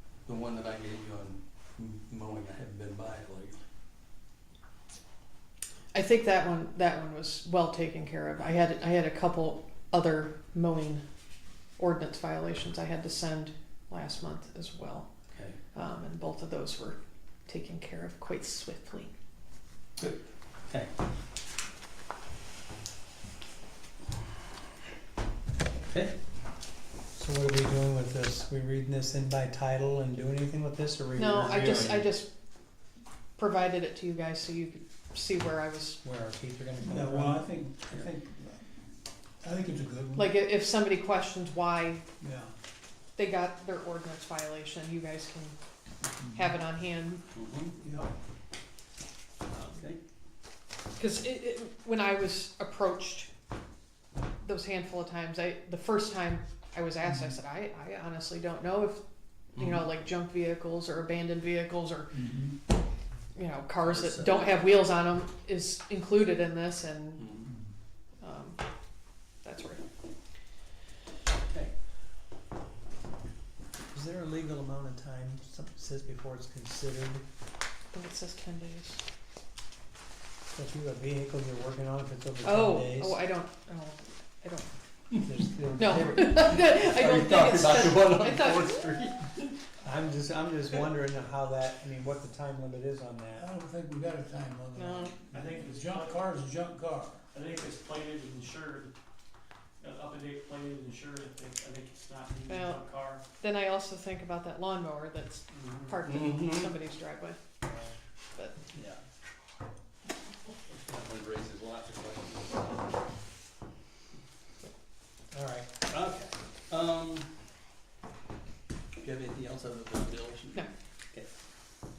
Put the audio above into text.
the one that I gave you on m- mowing, I haven't been by it lately. I think that one that one was well taken care of. I had I had a couple other mowing ordinance violations I had to send last month as well. Okay. Um, and both of those were taken care of quite swiftly. Okay. Okay, So what are we doing with this? We reading this in by title and doing anything with this, or we No, I just, I reviewing just provided it to you guys so you could see where I was. where our teeth are gonna come Yeah, from? well, I think, I think, I think it's a good one. Like, i- if somebody questions why Yeah. they got their ordinance violation, you guys can have it on hand. mhm, Yeah, okay, Because it, it, when I was approached those handful of times, I the first time I was asked, Mm-hmm. I said, I, I honestly don't know if you know, like junk vehicles or abandoned vehicles or Mhm. you know Mm-hmm. cars Cars that that- don't have wheels on them is included in this and mhm. Um, that's right. Is there a legal amount of time, something says before it's considered, I think it says ten days. if you have a vehicle you're working on, if it's over ten Oh, days? oh, I don't, oh, I don't. there's- there- No. there- I Are don't you think it's talking about the one ten. I on thought- Fourth Street? I'm just, I'm just wondering how that, I mean, what the time limit is on I that. don't think we got a time limit. on it. No. I think it's- Junk car's a junk car. I think it's plated and insured, uh, up to date plated and insured, I think, I think it's not needed Yeah. on a car. Mm-hmm. Then I also think about that lawnmower that's parked in Mhm. somebody's driveway. Yeah. That one raises lots of questions. Alright, Okay, um, do you have anything else other than bills? No. Okay.